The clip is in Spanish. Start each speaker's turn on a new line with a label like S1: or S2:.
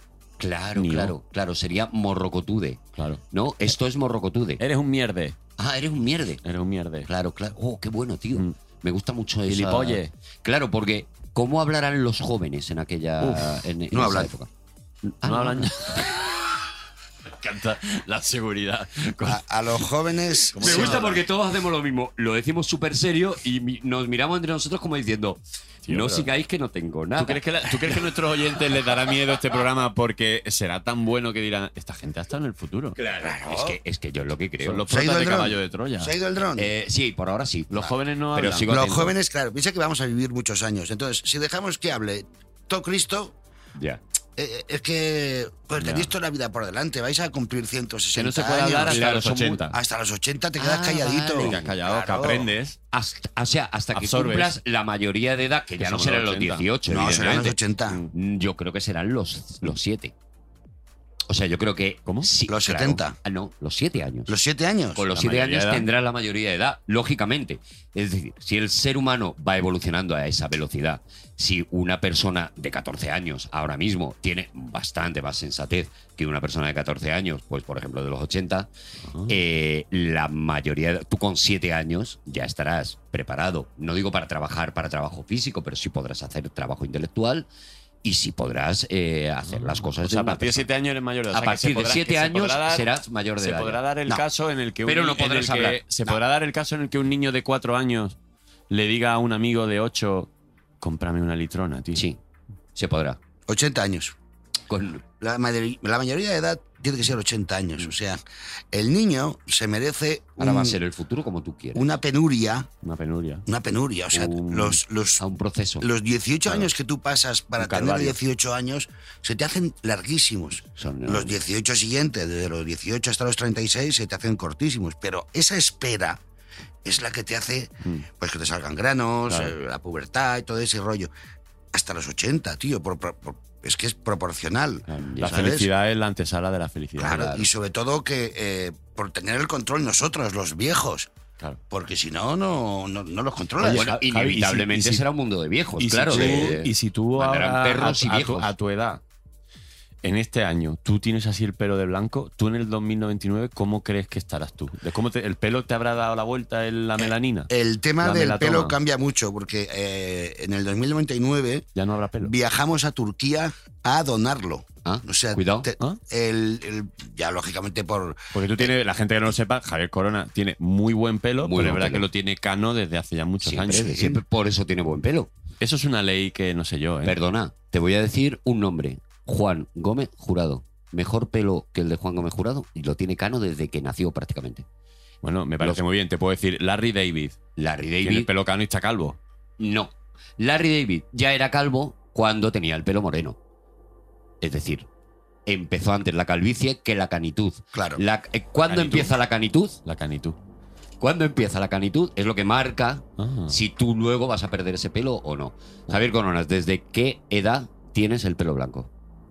S1: Claro,
S2: Ni
S1: claro, claro. Sería morrocotude.
S2: Claro.
S1: No, esto es morrocotude.
S2: Eres un mierde.
S1: Ah, eres un mierde.
S2: Eres un mierde.
S1: Claro, claro. Oh, qué bueno, tío.
S2: Mm.
S1: Me gusta mucho eso.
S2: Gilipolle.
S1: Claro, porque ¿cómo hablarán los jóvenes en aquella en- en
S3: no
S1: esa
S3: hablan.
S1: época? Ah,
S2: No hablan. Me encanta la seguridad. Con-
S3: A, a los jóvenes.
S2: ¿Cómo
S1: Me
S2: Sí,
S1: gusta
S2: no.
S1: porque todos hacemos lo mismo. Lo decimos súper serio y mi- nos miramos entre nosotros como diciendo:
S2: Tío,
S1: No
S2: pero-
S1: sigáis que no tengo nada.
S2: ¿Tú crees, que la- tú crees que a nuestros oyentes les dará miedo este programa porque será tan bueno que dirán, esta gente ha estado en el futuro?
S1: Claro, Es que, es que yo es lo que creo.
S2: Son los
S3: ¿Se ha ido
S2: protas
S3: el
S2: de
S3: dron?
S2: caballo de Troya.
S3: ¿Se ha ido el dron? Ah.
S1: Eh, sí, por ahora sí.
S2: Los jóvenes no
S1: Pero
S2: hablan.
S1: sigo-
S3: Los
S1: atento.
S3: jóvenes, claro, piensa que vamos a vivir muchos años. Entonces, si dejamos que hable todo Cristo,
S1: Ya.
S3: eh, es que pues, tenéis toda la vida por delante, vais a cumplir 160
S2: Que no se puede
S3: años.
S2: hablar hasta
S1: Claro,
S2: los
S1: son muy-
S2: 80.
S3: Hasta los 80 te quedas
S2: Ah,
S3: calladito.
S2: vale. Te quedas callado, que
S3: Claro.
S2: aprendes.
S1: Hasta- o sea, hasta que
S2: Absorbes.
S1: cumplas la mayoría de edad, que ya
S2: Que
S1: no
S2: son
S1: serán
S2: los
S1: los
S2: 80.
S1: 18,
S3: No, serán los
S1: evidentemente.
S3: 80.
S1: Mm, Yo creo que serán los, los 7. O sea, yo creo que. ¿Cómo? Sí,
S3: Los 70.
S1: Ah, no, los 7 años.
S3: ¿Los 7 años?
S1: Con los
S2: La
S1: 7
S2: mayoría
S1: años
S2: de edad.
S1: tendrás la mayoría de edad, lógicamente. Es decir, si el ser humano va evolucionando a esa velocidad, si una persona de 14 años ahora mismo tiene bastante más sensatez que una persona de 14 años, pues por ejemplo de los 80, eh, la mayoría, de- tú con 7 años ya estarás preparado, no digo para trabajar, para trabajo físico, pero sí podrás hacer trabajo intelectual y sí podrás eh, hacer las cosas
S2: Ah, a
S1: una
S2: partir de 7 años eres mayor de edad.
S1: a
S2: O sea, que se
S1: partir de
S2: podrá- que
S1: 7
S2: se
S1: años
S2: podrá dar-
S1: serás mayor de
S2: Se
S1: edad.
S2: podrá
S1: ya.
S2: dar el
S1: No.
S2: caso en el que un-
S1: Pero no
S2: en el
S1: podrás
S2: que-
S1: hablar.
S2: se podrá dar el caso en el que un niño de 4 años le diga a un amigo de 8 cómprame una litrona, tío.
S1: Sí, se podrá.
S3: 80 años.
S1: Con,
S3: La, madri- la mayoría de edad tiene que ser 80 años. O sea, el niño se merece
S1: Ahora va a
S3: un-
S1: ser el futuro como tú quieres.
S3: una penuria.
S2: Una penuria.
S3: Una penuria. O sea,
S2: Un-
S3: los, los,
S1: a un proceso.
S3: los 18
S1: Claro.
S3: años que tú pasas para
S2: Un
S3: tener
S2: calvario.
S3: 18 años se te hacen larguísimos.
S1: Son-
S3: Los 18 siguientes, desde los 18 hasta los 36, se te hacen cortísimos. Pero esa espera es la que te hace pues que te salgan granos,
S2: Mm. Claro.
S3: eh, la pubertad y todo ese rollo. Hasta los 80, tío. por- por- por- es que es proporcional.
S2: La
S3: ¿sabes?
S2: felicidad es la antesala de la felicidad.
S3: Claro, y sobre todo que eh, por tener el control nosotros, los viejos.
S2: Claro.
S3: Porque si no, no, no, no los controlas.
S2: Oye,
S1: Bueno,
S2: Javi,
S1: inevitablemente
S2: y si- y si-
S1: será un mundo de viejos,
S2: y,
S1: pues claro.
S2: si tú,
S1: de-
S2: y si tú
S1: mandarán
S2: ahora,
S1: perros
S2: a,
S1: y
S2: a tu,
S1: viejos.
S2: a tu edad, en este año, tú tienes así el pelo de blanco, tú en el 2099, ¿cómo crees que estarás tú? ¿De cómo te- ¿El pelo te habrá dado la vuelta en
S1: Eh,
S2: la melanina?
S3: el tema
S2: La
S3: del
S2: melatona.
S3: pelo cambia mucho porque eh, en el 2099
S2: ya no habrá pelo.
S3: viajamos a Turquía a donarlo.
S1: Ah,
S3: O sea,
S1: cuidado.
S3: te-
S2: Ah.
S3: el- el- ya lógicamente por...
S2: Porque tú tienes, la gente que no lo sepa, Javier Corona tiene muy buen pelo,
S1: Muy
S2: pero es
S1: buen
S2: verdad
S1: pelo.
S2: que lo tiene cano desde hace ya muchos
S1: siempre,
S2: años.
S1: siempre por eso tiene buen pelo.
S2: Eso es una ley que no sé yo, ¿eh?
S1: Perdona, te voy a decir un nombre. Juan Gómez Jurado. Mejor pelo que el de Juan Gómez Jurado y lo tiene cano desde que nació prácticamente.
S2: bueno, me parece muy bien. Te puedo decir Larry David.
S1: Larry
S2: Tiene el
S1: David,
S2: pelo cano y está calvo.
S1: no. Larry David ya era calvo cuando tenía el pelo moreno. Es decir, empezó antes la calvicie que la canitud.
S3: Claro.
S1: La- eh, ¿Cuándo
S2: Canitud.
S1: empieza la canitud?
S2: La canitud.
S1: ¿Cuándo empieza la canitud? Es lo que marca
S2: Ah.
S1: si tú luego vas a perder ese pelo o no. Javier Coronas, ¿desde qué edad tienes el pelo blanco?